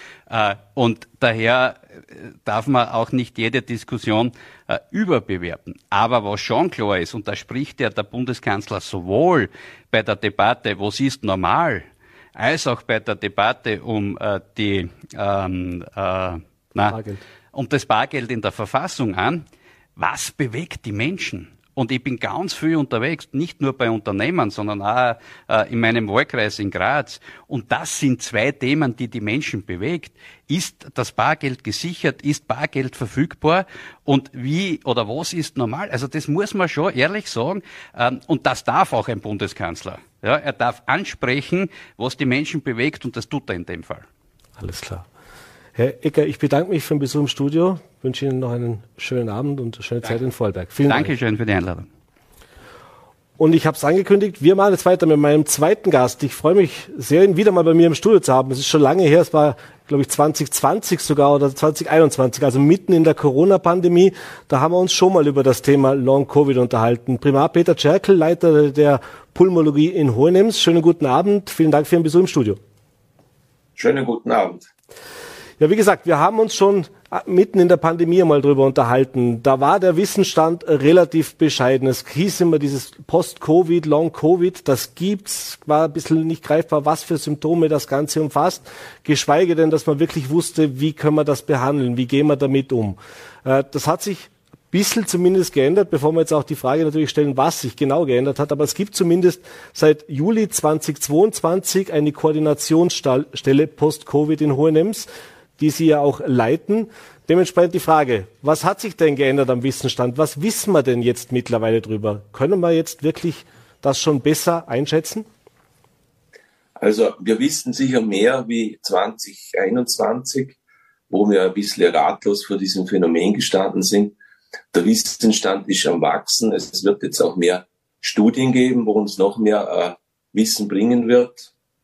Und daher darf man auch nicht jede Diskussion äh, überbewerten. Aber was schon klar ist, und da spricht ja der Bundeskanzler sowohl bei der Debatte, was ist normal, als auch bei der Debatte um äh, die ähm, äh, na, um das Bargeld in der Verfassung an, was bewegt die Menschen? Und ich bin ganz viel unterwegs, nicht nur bei Unternehmen, sondern auch äh, in meinem Wahlkreis in Graz. Und das sind zwei Themen, die die Menschen bewegt. Ist das Bargeld gesichert? Ist Bargeld verfügbar? Und wie oder was ist normal? Also das muss man schon ehrlich sagen. Ähm, und das darf auch ein Bundeskanzler. Ja, er darf ansprechen, was die Menschen bewegt, und das tut er in dem Fall. Alles klar. Herr Ecker, ich bedanke mich für den Besuch im Studio, wünsche Ihnen noch einen schönen Abend und eine schöne Danke. Zeit in Vorarlberg. Vielen Dankeschön Dank. für die Einladung. Und ich habe es angekündigt, wir machen jetzt weiter mit meinem zweiten Gast. Ich freue mich sehr, ihn wieder mal bei mir im Studio zu haben. Es ist schon lange her, es war, glaube ich, 2020 sogar oder 2021, also mitten in der Corona-Pandemie. Da haben wir uns schon mal über das Thema Long-Covid unterhalten. Primar Peter Tscherkel, Leiter der Pulmologie in Hohenems. Schönen guten Abend, vielen Dank für Ihren Besuch im Studio. Schönen guten Abend. Ja, wie gesagt, wir haben uns schon äh, mitten in der Pandemie mal drüber unterhalten. Da war der Wissensstand relativ bescheiden. Es hieß immer dieses Post-Covid, Long-Covid, das gibt's, war ein bisschen nicht greifbar, was für Symptome das Ganze umfasst. Geschweige denn, dass man wirklich wusste, wie können wir das behandeln, wie gehen wir damit um. Äh, das hat sich bisschen zumindest geändert, bevor wir jetzt auch die Frage natürlich stellen, was sich genau geändert hat. Aber es gibt zumindest seit Juli 2022 eine Koordinationsstelle Post-Covid in Hohenems die Sie ja auch leiten. Dementsprechend die Frage, was hat sich denn geändert am Wissensstand? Was wissen wir denn jetzt mittlerweile drüber? Können wir jetzt wirklich das schon besser einschätzen? Also wir wissen sicher mehr wie 2021, wo wir ein bisschen ratlos vor diesem Phänomen gestanden sind. Der Wissensstand ist am Wachsen. Es wird jetzt auch mehr Studien geben, wo uns noch mehr äh, Wissen bringen wird.